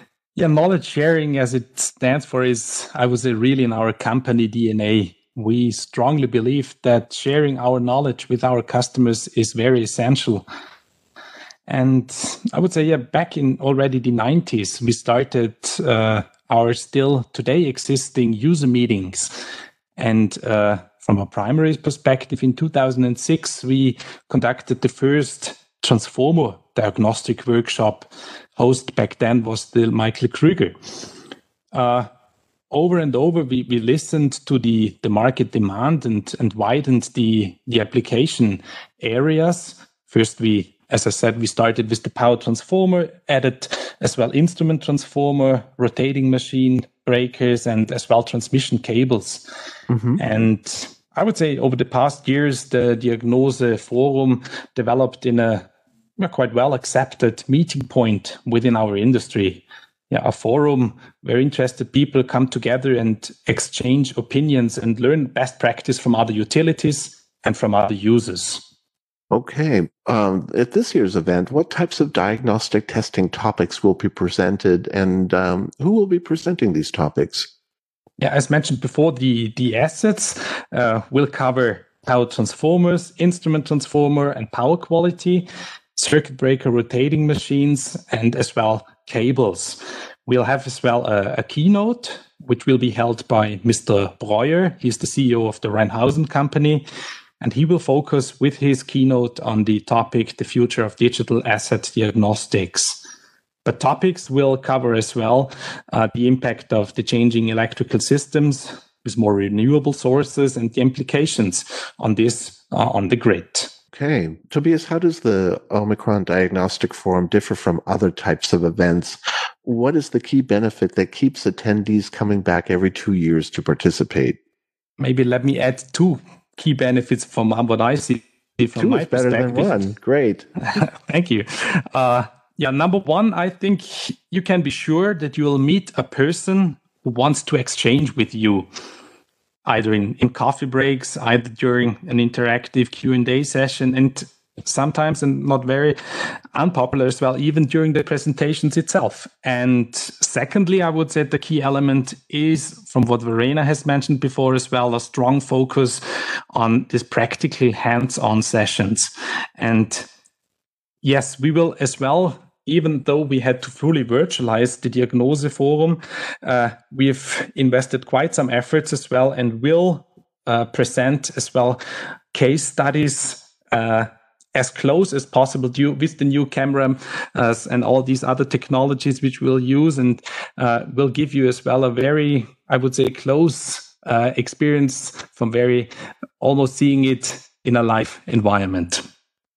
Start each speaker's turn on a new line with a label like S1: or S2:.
S1: Yeah, knowledge sharing, as it stands for, is, I would say, really in our company DNA. We strongly believe that sharing our knowledge with our customers is very essential and I would say, yeah, back in already the 90s, we started uh, our still today existing user meetings. And uh, from a primary perspective, in 2006, we conducted the first transformer diagnostic workshop. Host back then was still Michael Kruger. Uh, over and over, we, we listened to the, the market demand and, and widened the, the application areas. First, we as I said, we started with the power transformer, added as well instrument transformer, rotating machine breakers, and as well transmission cables. Mm-hmm. And I would say over the past years, the Diagnose Forum developed in a, a quite well accepted meeting point within our industry. Yeah, a forum where interested people come together and exchange opinions and learn best practice from other utilities and from other users.
S2: Okay. Um, at this year's event, what types of diagnostic testing topics will be presented and um, who will be presenting these topics?
S1: Yeah, as mentioned before, the, the assets uh, will cover power transformers, instrument transformer, and power quality, circuit breaker rotating machines, and as well cables. We'll have as well a, a keynote, which will be held by Mr. Breuer. He's the CEO of the Reinhausen company and he will focus with his keynote on the topic, the future of digital asset diagnostics. But topics will cover as well uh, the impact of the changing electrical systems with more renewable sources and the implications on this uh, on the grid.
S2: Okay. Tobias, how does the Omicron Diagnostic Forum differ from other types of events? What is the key benefit that keeps attendees coming back every two years to participate?
S1: Maybe let me add two key benefits from what I see from
S2: Two
S1: my
S2: is better than one. Great.
S1: Thank you. Uh, yeah, number one, I think you can be sure that you will meet a person who wants to exchange with you, either in, in coffee breaks, either during an interactive Q and A session, and sometimes and not very unpopular as well, even during the presentations itself. And secondly, I would say the key element is from what Verena has mentioned before as well, a strong focus on these practical hands-on sessions. And yes, we will as well even though we had to fully virtualize the Diagnose Forum, uh, we've invested quite some efforts as well and will uh, present as well case studies uh, as close as possible with the new camera uh, and all these other technologies which we'll use and uh, will give you as well a very, I would say, close uh, experience from very almost seeing it in a live environment.